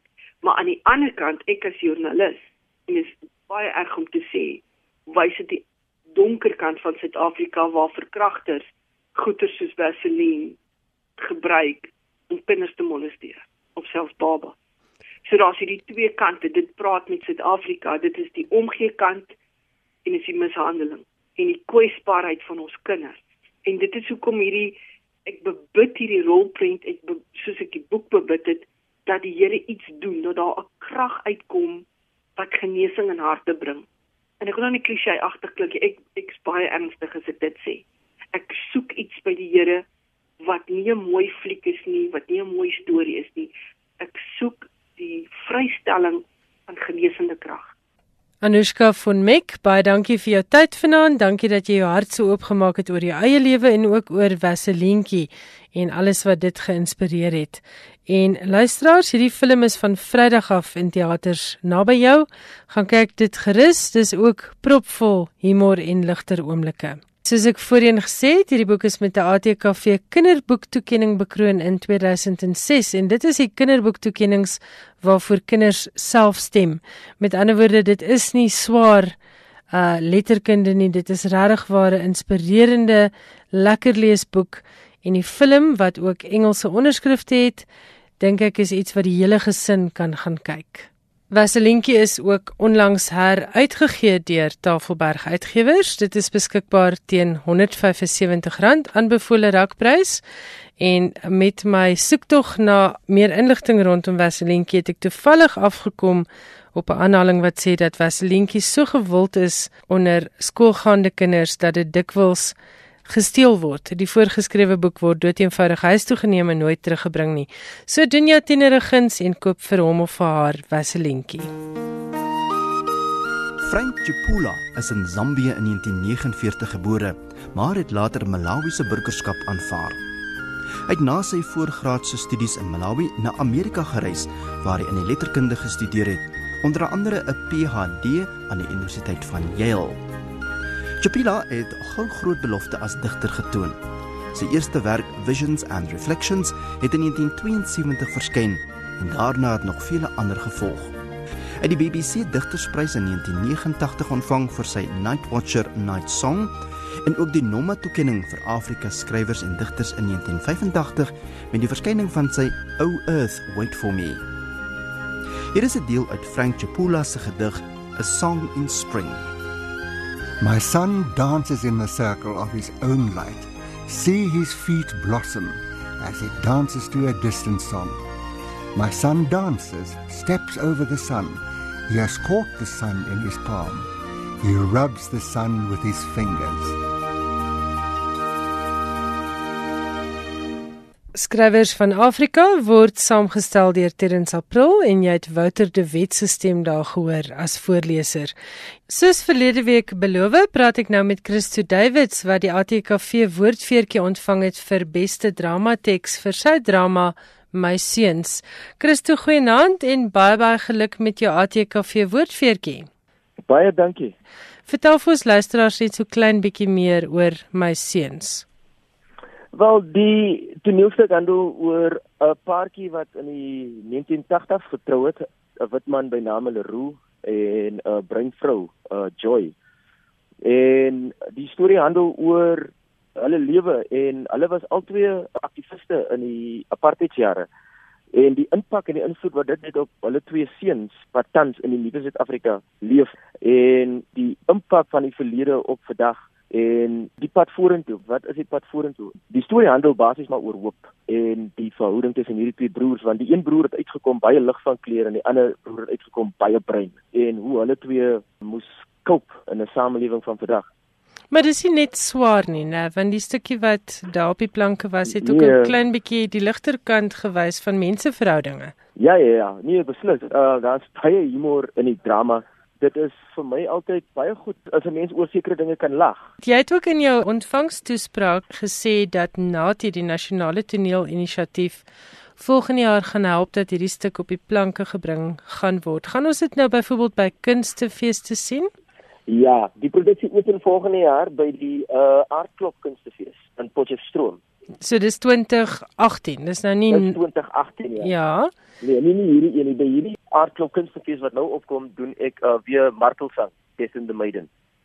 Maar aan die ander kant, ek as joernalis, en dit is baie erg om te sê, wys dit die donker kant van Suid-Afrika waar verkragters goeder soos Vaseline gebruik om kinders te molesteer of selfs baba. So daar's hierdie twee kante. Dit praat met Suid-Afrika. Dit is die omgee kant en is die mishandeling en die kwesbaarheid van ons kinders. En dit is hoekom hierdie ek bebid hierdie rolprent ek be, soos ek die boek bebid het dat die Here iets doen, dat daar 'n krag uitkom wat genesing in harte bring. En ek wil nou nie klisjé agtig klink nie. Ek ek's baie ernstig as ek dit sê. Ek soek iets by die Here wat nie 'n mooi fliek is nie, wat nie 'n mooi storie is nie. Ek soek die vrystelling van genesende krag. Anushka von Meck, baie dankie vir jou tyd vanaand. Dankie dat jy jou hart so oopgemaak het oor jou eie lewe en ook oor Vaselientjie en alles wat dit geïnspireer het. En luisteraars, hierdie film is van Vrydag af in teaters naby jou. Gaan kyk dit gerus. Dis ook propvol humor en ligter oomblikke. Soos ek voorheen gesê het, hierdie boek is met 'n ATKV kinderboektoekenning bekroon in 2006 en dit is die kinderboektoekennings waarvoor kinders self stem. Met ander woorde, dit is nie swaar uh letterkunde nie, dit is regtig ware inspirerende lekker leesboek en die film wat ook Engelse onderskrifte het, dink ek is iets wat die hele gesin kan gaan kyk. Vaselientjie is ook onlangs heruitgegee deur Tafelberg Uitgewers. Dit is beskikbaar teen R175 aanbevole rakprys. En met my soektog na meer inligting rondom Vaselientjie het ek toevallig afgekom op 'n aanhaling wat sê dat Vaselientjie so gewild is onder skoolgaande kinders dat dit dikwels gesteel word. Die voorgeskrewe boek word doeteenvoudig huis toe geneem en nooit teruggebring nie. So doen jou tienere guns en koop vir hom of vir haar Vaselientjie. Frank Chipula is in Zambië in 1949 gebore, maar het later Malawi se burgerskap aanvaar. Hy het na sy voorgraadse studies in Malawi na Amerika gereis waar hy in die letterkunde gestudeer het, onder andere 'n PhD aan die Universiteit van Yale. Chipula het gou groot belofte as digter getoon. Sy eerste werk, Visions and Reflections, het in 1972 verskyn en daarna het nog vele ander gevolg. Hy het die BBC Digtersprys in 1989 ontvang vir sy Night Watcher Night Song en ook die Nomma toekenning vir Afrika skrywers en digters in 1985 met die verskyning van sy O Earth Wait for Me. Hier is 'n deel uit Frank Chipula se gedig A Song in Spring. My son dances in the circle of his own light. See his feet blossom as he dances to a distant song. My son dances, steps over the sun. He has caught the sun in his palm. He rubs the sun with his fingers. Skrywers van Afrika word saamgestel deur Terrence April en jy het Wouter de Wet se stem daar gehoor as voorleser. Soos verlede week beloof, praat ek nou met Christo Davids wat die ATKV woordfeertjie ontvang het vir beste dramateks vir sy drama My seuns. Christo, goeienaand en baie baie geluk met jou ATKV woordfeertjie. Baie dankie. Vertel vir ons luisteraars net so klein bietjie meer oor My seuns. Wel die toneelstuk handel oor 'n paartjie wat in die 1980s getrou het, 'n wit man by naam Leroux en 'n bruin vrou, 'n Joy. En die storie handel oor hulle lewe en hulle was albei aktiviste in die apartheidjare en die impak en die invloed wat dit het op hulle twee seuns wat tans in die nuwe Suid-Afrika leef en die impak van die verlede op vandag en die pad vorentoe wat is die pad vorentoe die storie handel basies maar oor hoop en die verhouding tussen hierdie twee broers want die een broer het uitgekom baie lig van kleur en die ander broer het uitgekom baie bruin en hoe hulle twee moes koop in 'n samelewing van vandag Maar dis nie net swaar nie, né, want die stukkie wat daar op die planke was, het ook 'n nee. klein bietjie die ligter kant gewys van menseverhoudinge. Ja, ja, ja, nee, beslis. Uh daar's baie humor in die drama. Dit is vir my altyd baie goed as 'n mens oor sekere dinge kan lag. Jy het ook in jou ontvangstoespraak gesê dat NATI die nasionale toneelinisiatief volgende jaar gaan help dat hierdie stuk op die planke gebring gaan word. Gaan ons dit nou byvoorbeeld by kunstefeeste sien? Ja, die produksie open volgende jaar by die uh Aardklop Kunstefees in Potchefstroom. So dis 2018. Dis nou nie dis 2018 ja. Ja. Nee, nie nie hierdie een nie, by hierdie Aardklop Kunstefees wat nou opkom, doen ek uh weer martelsang, Tessende Maiden.